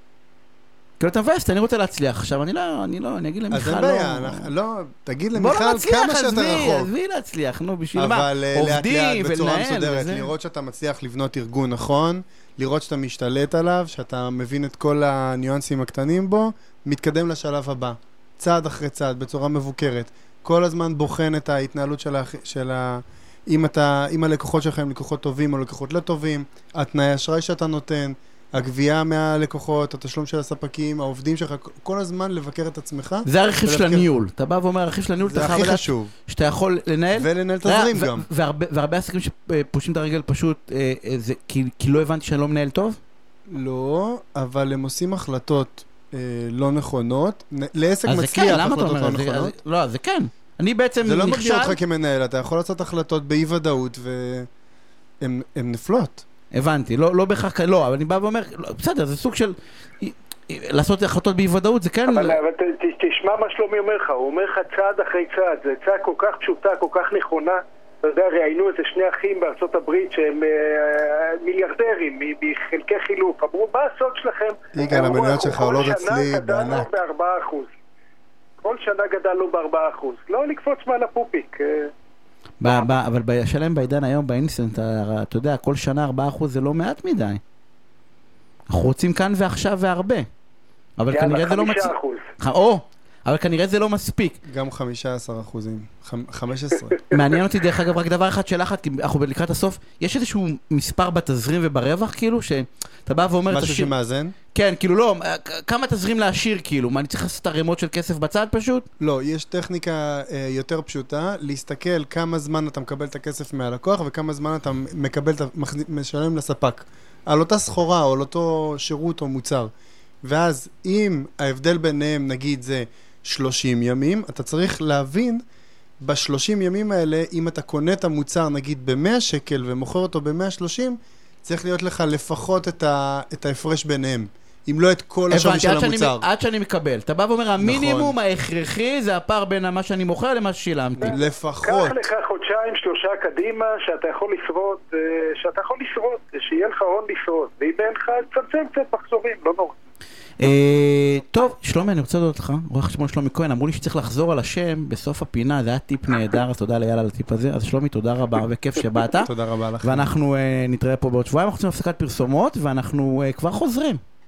כאילו, אתה מבאס, אני רוצה להצליח. עכשיו, אני לא, אני לא, אני אגיד למיכל, אז אין לא... בעיה, אנחנו- לא, תגיד בוא למיכל לא נצליח, כמה שיותר עזבי, רחוק. עזבי להצליח, נו, בשביל מה? אבל אה, לאט לאט בצורה מסודרת. לראות שאתה מצליח לבנות ארגון נכון, לראות שאתה משתלט עליו, שאתה מבין את כל הניואנסים הקטנים בו, מתקדם לשלב הבא, צעד אחרי צעד, בצורה מבוקרת. כל הזמן בוחן את ההתנהלות של, האח... של ה... אם, אתה, אם הלקוחות שלך הם לקוחות טובים או לקוחות לא טובים, התנאי אשראי שאתה נותן, הגבייה מהלקוחות, התשלום של הספקים, העובדים שלך, כל הזמן לבקר את עצמך, זה הרכיב של הניהול. אתה בא ואומר, הרכיב של הניהול, אתה זה חייב לדעת. שאתה יכול לנהל. ולנהל תזרים ו- גם. והרבה, עסקים שפושטים את הרגל פשוט, אה, אה, זה כי, כי לא הבנתי שאני לא מנהל טוב? לא, אבל הם עושים החלטות אה, לא נכונות. לעסק מצליח כן, החלטות? לא זה- נכונות. לא, זה כן. אני בעצם זה לא מגדיר נכשל... אותך כמנהל, אתה יכול לעשות החלטות באי-ודאות והן נפלות. הבנתי, לא, לא בהכרח, לא, אבל אני בא ואומר, לא, בסדר, זה סוג של... לעשות החלטות באי ודאות זה כן... אבל, אבל ת, ת, תשמע מה שלומי אומר לך, הוא אומר לך צעד אחרי צעד, זו עצה כל כך פשוטה, כל כך נכונה, אתה יודע, ראיינו איזה שני אחים בארצות הברית שהם אה, מיליארדרים מחלקי חילוף. אמרו, מה הסוד שלכם? יגאל, המניות "אנחנו שלך עולות אצלי בענק." כל שנה גדלנו בארבעה אחוז. לא לקפוץ מעל הפופיק. אה, אבל השאלה אם בעידן היום באינסטנט, אתה- יודע, כל שנה 4% זה לא מעט מדי. אנחנו רוצים כאן ועכשיו והרבה. אבל יאללה, כנראה זה לא חמישה מצ... אחוז. ח- או, אבל כנראה זה לא מספיק. גם 15 אחוזים. חמ- 15. מעניין אותי דרך אגב רק דבר אחד, שאלה אחת, כי אנחנו לקראת הסוף, יש איזשהו מספר בתזרים וברווח כאילו, שאתה בא ואומר, משהו תשאיר- שמאזן? כן, כאילו לא, כ- כמה תזרים להשאיר כאילו, מה אני צריך לעשות ערימות של כסף בצד פשוט? לא, יש טכניקה אה, יותר פשוטה, להסתכל כמה זמן אתה מקבל את הכסף מהלקוח וכמה זמן אתה מקבל, משלם לספק. על אותה סחורה או על אותו שירות או מוצר. ואז אם ההבדל ביניהם נגיד זה 30 ימים, אתה צריך להבין ב-30 ימים האלה, אם אתה קונה את המוצר נגיד ב-100 שקל ומוכר אותו ב-130, צריך להיות לך לפחות את, ה- את ההפרש ביניהם. אם לא את כל השווי של עד שאני- המוצר. עד שאני מקבל. אתה בא ואומר, נכון. המינימום ההכרחי זה הפער בין מה שאני מוכר למה ששילמתי. לפחות. קח לך חודשיים, שלושה קדימה, שאתה יכול לשרוד, אה, שאתה יכול לשרוד, שיהיה לך הון לשרוד. ואם אין לך, תצמצם קצת מחזורים, לא נורא. אה, טוב, שלומי, אני רוצה להודות לך, רואה חשבון שלומי כהן, אמרו לי שצריך לחזור על השם בסוף הפינה, זה היה טיפ נהדר, אז תודה לאייל על הטיפ הזה. אז שלומי, תודה רבה וכיף שבאת. תודה רבה לך. ואנחנו אה, נתראה פה בעוד שבועיים, אנחנו רוצים הפסקת פרסומות, ואנחנו אה, כבר חוזרים.